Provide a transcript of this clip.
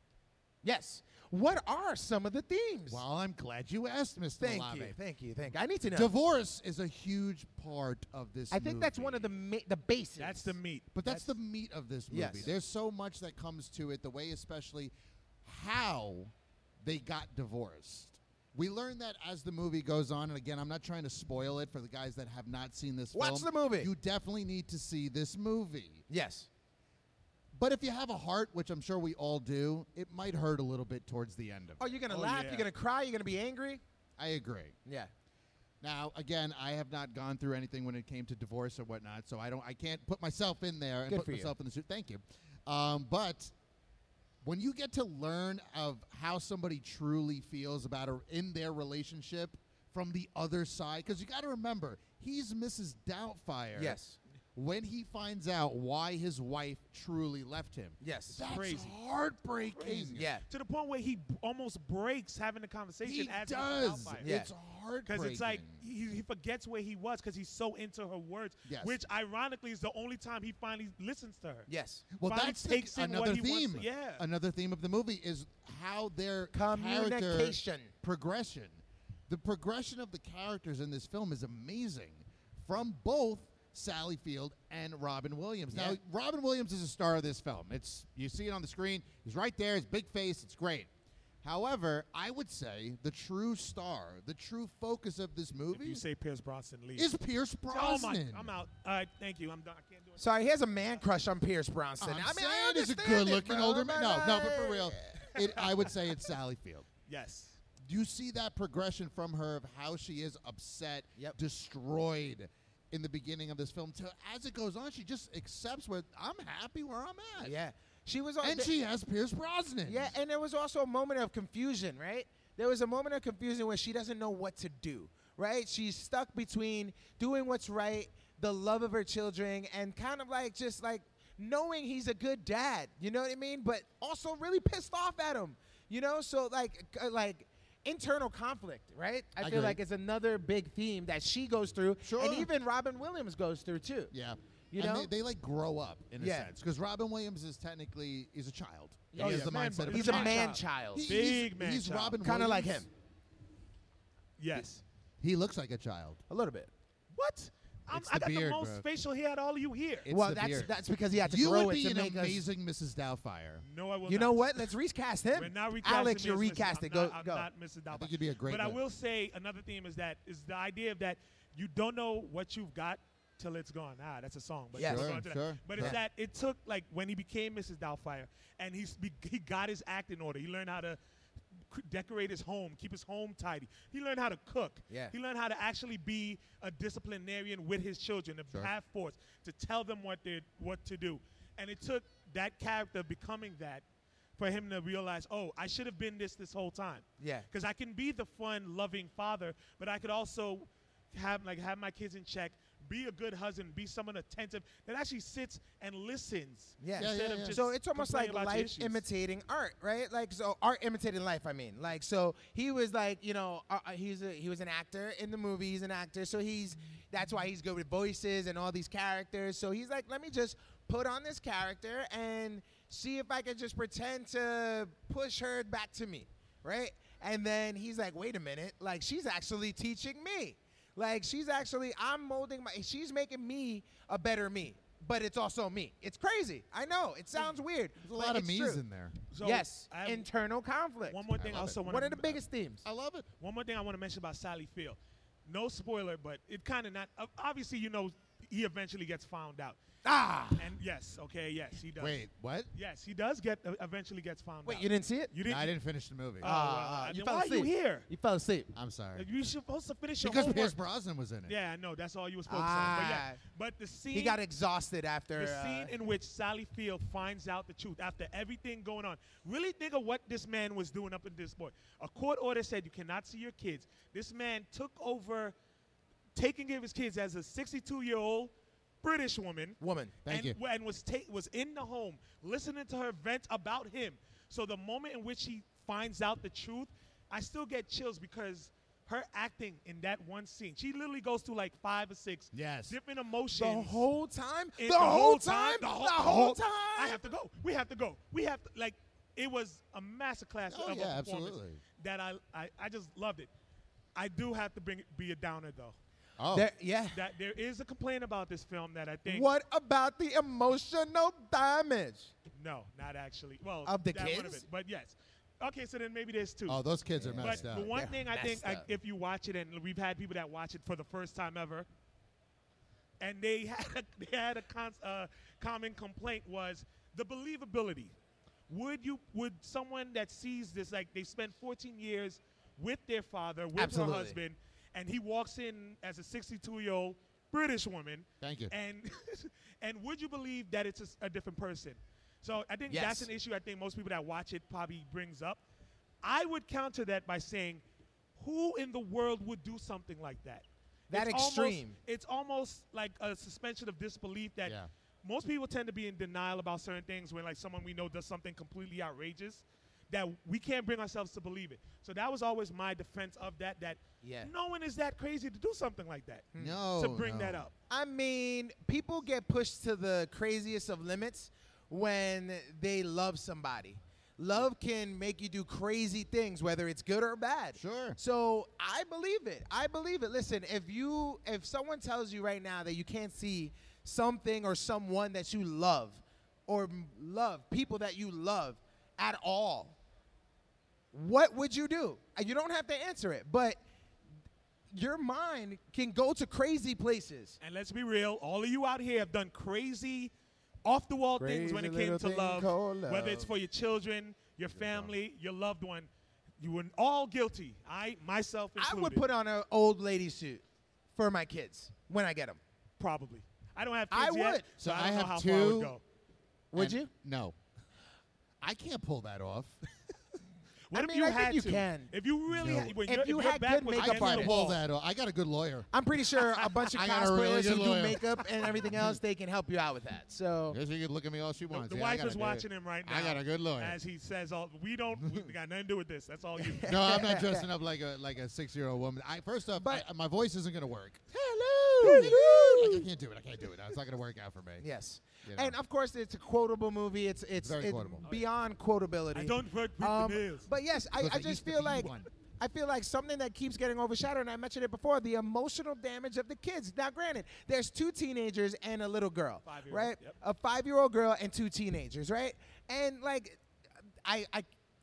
yes. What are some of the themes? Well, I'm glad you asked, Mr. Thank Lave. you, thank you, thank you. I need to know. Divorce is a huge part of this. I think that's one movie. of the ma- the bases. That's the meat. But that's, the meat of this movie. Yes. There's so much that comes to it, the way especially how they got divorced. We learn that as the movie goes on, and again, I'm not trying to spoil it for the guys that have not seen this Watch film. the movie. You definitely need to see this movie. Yes. But if you have a heart, which I'm sure we all do, it might hurt a little bit towards the end of Oh, it. you're gonna Oh, laugh. yeah. You're gonna cry. You're gonna be angry. I agree. Yeah. Now, again, I have not gone through anything when it came to divorce or whatnot, so I don't, I can't put myself in there and Good put for you. myself in the suit. Thank you. Um, but when you get to learn of how somebody truly feels about her in their relationship from the other side, because you got to remember, he's Mrs. Doubtfire. Yes. When he finds out why his wife truly left him, Yes. that's Crazy. heartbreaking. Yeah. To the point where he b- almost breaks having the conversation. he as does. Yeah. It's heartbreaking. Because it's like he, he forgets where he was because he's so into her words, Yes. which ironically is the only time he finally listens to her. Yes. Well, finally that's the- takes in what another he wants theme. to- yeah. another theme of the movie is how their Communication. character progression. The progression of the characters in this film is amazing, from both Sally Field and Robin Williams. Now, Yeah. Robin Williams is a star of this film. It's you see it on the screen. He's right there. His big face. It's great. However, I would say the true star, the true focus of this If you movie say Pierce Brosnan leaves. is Pierce oh my! Brosnan. I'm out. All right, thank you. I'm done. I can't do it. Sorry, he has a man crush on Pierce Bronson. I'm I mean, I saying he's a understand it, good-looking bro, older man. No, but no, but for I- real, it, I would say it's Sally Field. Yes. you see that progression from her of how she is upset, Yep. destroyed in the beginning of this film. To as it goes on, she just accepts what I'm happy where I'm at. Yeah. She was. on- And she has Pierce Brosnan. Yeah, and there was also a moment of confusion, right? There was a moment of confusion where she doesn't know what to do, right? She's stuck between doing what's right, the love of her children, and kind of like just like knowing he's a good dad, you know what I mean? But also really pissed off at him, you know? So like uh, like internal conflict, right? I, feel agree. like it's another big theme that she goes through, Sure. and even Robin Williams goes through too. yeah. You and know? they, they like grow up in a Yeah. sense because Robin Williams is technically is a child. Oh, he has yeah. the Man, mindset of He's he's a a man man child. child. He- Big he's, man He's child. Robin. Kind of like him, Williams. Yes. He looks like a child. a little bit. What? I'm, It's I the got the beard, most bro. facial hair out of all you here. It's well, the that's beard. that's because he had to you grow would it be to an make us- amazing Mrs. Doubtfire. no, I will You know not. what? Let's recast him. We're not recasting Alex, me you're as Mrs. recasting. I'm Go, not, I'm go. not Mrs. Doubtfire. think you'd be a great But I one. will say another theme is that is the idea of that you don't know what you've got till it's gone. Ah, that's a song. But Yes. we'll Sure, go into that. sure, But sure. it's that it took like when he became Mrs. Doubtfire and he's be, he got his act in order. He learned how to c- decorate his home, keep his home tidy. He learned how to cook. Yeah. He learned how to actually be a disciplinarian with his children, to have force, to tell them what they what to do. And it took that character becoming that for him to realize, oh, I should have been this this whole time. Yeah. Because I can be the fun, loving father, but I could also have like have my kids in check, be a good husband, be someone attentive that actually sits and listens. Yes. Yeah, Instead yeah, of yeah. just so it's almost like complaining about your life issues. imitating art, right? Like so, art imitating life. I mean, like so, he was like, you know, uh, uh, he's a, he was an actor in the movie. He's an actor, so he's that's why he's good with voices and all these characters. So he's like, let me just put on this character and see if I can just pretend to push her back to me, right? And then he's like, wait a minute, like she's actually teaching me. Like she's actually, I'm molding my, she's making me a better me. But it's also me. It's crazy. I know. It sounds weird. There's a lot of me's in there. So yes, I have internal conflict. one more thing. I love also, it. want One of the biggest themes. I love it. One more thing I want to mention about Sally Field. No spoiler, but it kind of not. ob- Obviously, you know, he eventually gets found out. Ah, And yes, okay, yes, he does. Wait, what? Yes, he does get e, eventually gets found wait, out. you didn't see it? You No, didn't. I didn't finish the movie. Uh, Oh, well, you then fell why are you asleep. here? You fell asleep. I'm sorry. You supposed to finish your Because homework. Pierce Brosnan was in it. Yeah, I know. That's all you were supposed to say. But, yeah. Ah. but the scene, He got exhausted after. uh, the scene in which Sally Field finds out the truth after everything going on. Really think of what this man was doing up at this point. A court order said you cannot see your kids. This man took over taking care of his kids as a 62-year-old British woman. Woman. Thank and, you. w- And was ta- was in the home listening to her vent about him. So the moment in which she finds out the truth, I still get chills because her acting in that one scene. She literally goes through like five or six Yes. different emotions. the whole time? It- The, whole time? The whole, time? I have to go. We have to go. We have to like. It was a masterclass Oh, of yeah, a performance absolutely. that I, I I just loved it. I do have to bring be a downer though. Oh, There- yeah. That there is a complaint about this film that I think What about the emotional damage? no, not actually. Well, Of the that one kids? it, but yes. Okay, so then maybe there's two. oh, those kids are but messed the up. one They're thing I think, messed I, up. if you watch it, and we've had people that watch it for the first time ever, and they had a, they had a con- uh, common complaint was the believability. Would you would someone that sees this like they spent 14 years with their father with Absolutely. her husband, and he walks in as a 62 year old British woman? Thank you. And and would you believe that it's a, s- a different person? So I think Yes. that's an issue. I think most people that watch it probably brings up. I would counter that by saying, who in the world would do something like that? That It's almost- extreme. it's almost like a suspension of disbelief that Yeah. most people tend to be in denial about certain things when like someone we know does something completely outrageous that we can't bring ourselves to believe it. So that was always my defense of that that Yeah. Hmm. no one is that crazy to do something like that. No, To no. bring that up. I mean, people get pushed to the craziest of limits when they love somebody. Love can make you do crazy things, whether it's good or bad. Sure. So I believe it. I believe it. Listen, if you if someone tells you right now that you can't see something or someone that you love or m- love people that you love at all, what would you do? Uh, You don't have to answer it, but your mind can go to crazy places. And let's be real, all of you out here have done crazy, off the wall things when it Crazy came to little thing love, called love. whether it's for your children, your family, your loved one. You were all guilty. I myself I included. would put on an old lady suit for my kids when I get them. probably. I don't have kids I yet, would. So so, I I don't know have how far I would two- go. Would And- you? No. I can't pull that off. What I if mean, you I think had you to? can. If you really, No. had, when If your- you your had back good was makeup against the I artists. can't wall. pull that off. I got a good lawyer. I'm pretty sure a bunch of I got a really cosplayers good who do lawyer. makeup and everything else, they can help you out with that. So Yes, she can look at me all she wants. The Yeah, I wife got is a good- watching him right now. I got a good lawyer. As he says, "All we don't, we got nothing to do with this. That's all you." no, I'm not dressing up like a like a six year old woman. I first off, But- I- my voice isn't gonna work. hello. Like, I can't do it. I can't do it. It's not gonna work out for me. Yes. You know. And of course, it's a quotable movie. It's it's, Very it's quotable. beyond quotability. I don't work with the Um, nails. But yes, I, Because I I just used to feel be like one. I feel like something that keeps getting overshadowed, and I mentioned it before, the emotional damage of the kids. Now, granted, there's two teenagers and a little girl, Five-year-old, right? yep. A five-year-old girl and two teenagers, right? And like, I, I,